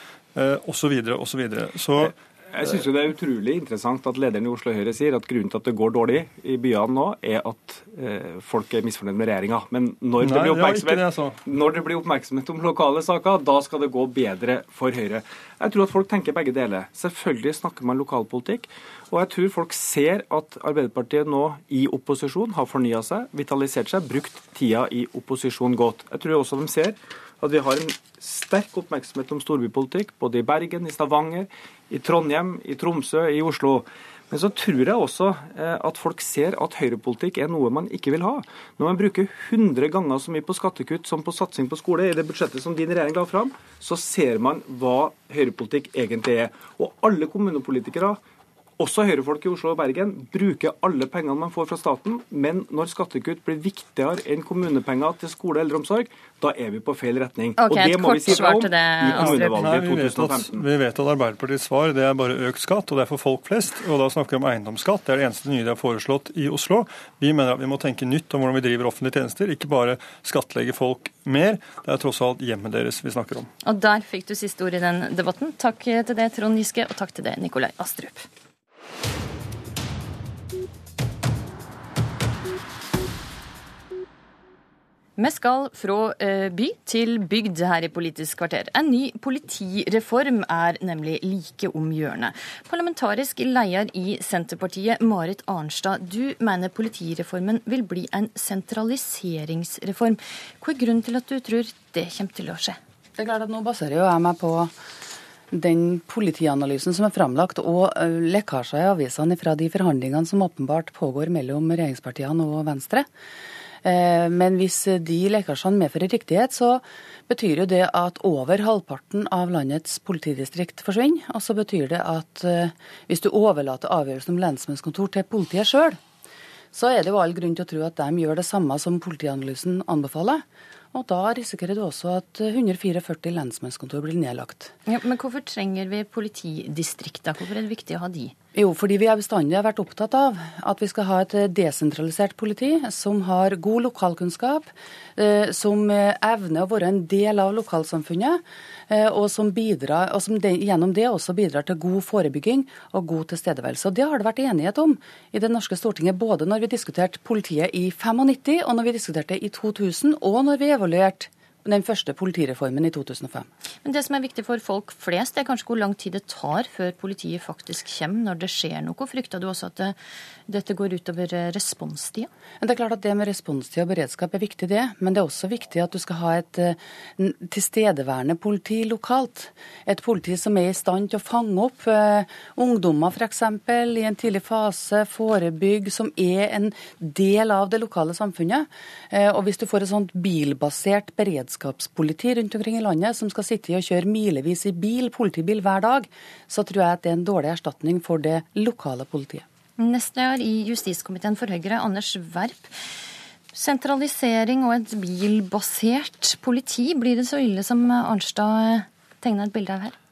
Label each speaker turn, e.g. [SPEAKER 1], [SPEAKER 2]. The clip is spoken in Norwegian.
[SPEAKER 1] Osv. osv. Så, videre, og så, så
[SPEAKER 2] jeg syns det er utrolig interessant at lederen i Oslo Høyre sier at grunnen til at det går dårlig i byene nå, er at eh, folk er misfornøyd med regjeringa. Men når, Nei, det det, når det blir oppmerksomhet om lokale saker, da skal det gå bedre for Høyre. Jeg tror at folk tenker begge deler. Selvfølgelig snakker man lokalpolitikk. Og jeg tror folk ser at Arbeiderpartiet nå i opposisjon har fornya seg, vitalisert seg, brukt tida i opposisjon godt. Jeg tror også de ser at vi har en sterk oppmerksomhet om storbypolitikk, både i Bergen, i Stavanger, i Trondheim, i Tromsø, i Oslo. Men så tror jeg også eh, at folk ser at høyrepolitikk er noe man ikke vil ha. Når man bruker 100 ganger så mye på skattekutt som på satsing på skole i det budsjettet som din regjering la fram, så ser man hva høyrepolitikk egentlig er. Og alle kommunepolitikere også Høyre-folk i Oslo og Bergen bruker alle pengene man får fra staten, men når skattekutt blir viktigere enn kommunepenger til skole og eldreomsorg, da er vi på feil retning.
[SPEAKER 3] Okay, og det må vi si fra om det, i
[SPEAKER 1] kommunevalget 2015. Vi vet at Arbeiderpartiets svar det er bare økt skatt, og det er for folk flest. Og da snakker vi om eiendomsskatt. Det er det eneste nye de har foreslått i Oslo. Vi mener at vi må tenke nytt om hvordan vi driver offentlige tjenester, ikke bare skattlegge folk mer. Det er tross alt hjemmet deres vi snakker om.
[SPEAKER 3] Og der fikk du siste ord i den debatten. Takk til det, Trond Giske, og takk til det, Nikolai Astrup. Vi skal fra eh, by til bygd her i Politisk kvarter. En ny politireform er nemlig like om hjørnet. Parlamentarisk leder i Senterpartiet, Marit Arnstad, du mener politireformen vil bli en sentraliseringsreform. Hva er grunnen til at du tror det kommer til å skje?
[SPEAKER 4] Det er klart at Nå baserer jeg meg på den politianalysen som er framlagt, og eh, lekkasjer i avisene fra de forhandlingene som åpenbart pågår mellom regjeringspartiene og Venstre. Eh, men hvis de lekkasjene medfører riktighet, så betyr jo det at over halvparten av landets politidistrikt forsvinner. Og så betyr det at eh, hvis du overlater avgjørelsen om lensmannskontor til politiet sjøl, så er det jo all grunn til å tro at de gjør det samme som politianalysen anbefaler. Og da risikerer du også at 144 lensmannskontor blir nedlagt.
[SPEAKER 3] Ja, men hvorfor trenger vi politidistrikter? Hvorfor er det viktig å ha de?
[SPEAKER 4] Jo, fordi vi har bestandig vært opptatt av at vi skal ha et desentralisert politi som har god lokalkunnskap, eh, som evner å være en del av lokalsamfunnet, eh, og som, bidrar, og som gjennom det også bidrar til god forebygging og god tilstedeværelse. Og Det har det vært enighet om i det norske Stortinget, både når vi diskuterte politiet i 95, og når vi diskuterte det i 2000, og når vi evaluerte den første politireformen i 2005.
[SPEAKER 3] Men Det som er viktig for folk flest, er kanskje hvor lang tid det tar før politiet faktisk kommer når det skjer noe. Frykter du også at det, dette går utover eh, responstida?
[SPEAKER 4] Det er klart at det med responstid og beredskap er viktig, det. Men det er også viktig at du skal ha et uh, tilstedeværende politi lokalt. Et politi som er i stand til å fange opp uh, ungdommer f.eks. i en tidlig fase, forebygge, som er en del av det lokale samfunnet. Uh, og hvis du får et sånt bilbasert beredskap beredskapspoliti rundt omkring i landet som skal sitte og kjøre milevis i bil, politibil hver dag, så tror jeg at det er en dårlig erstatning for det lokale politiet.
[SPEAKER 3] Nestleder i justiskomiteen for Høyre, Anders Werp. Sentralisering og et bilbasert politi, blir det så ille som Arnstad tegna et bilde av her?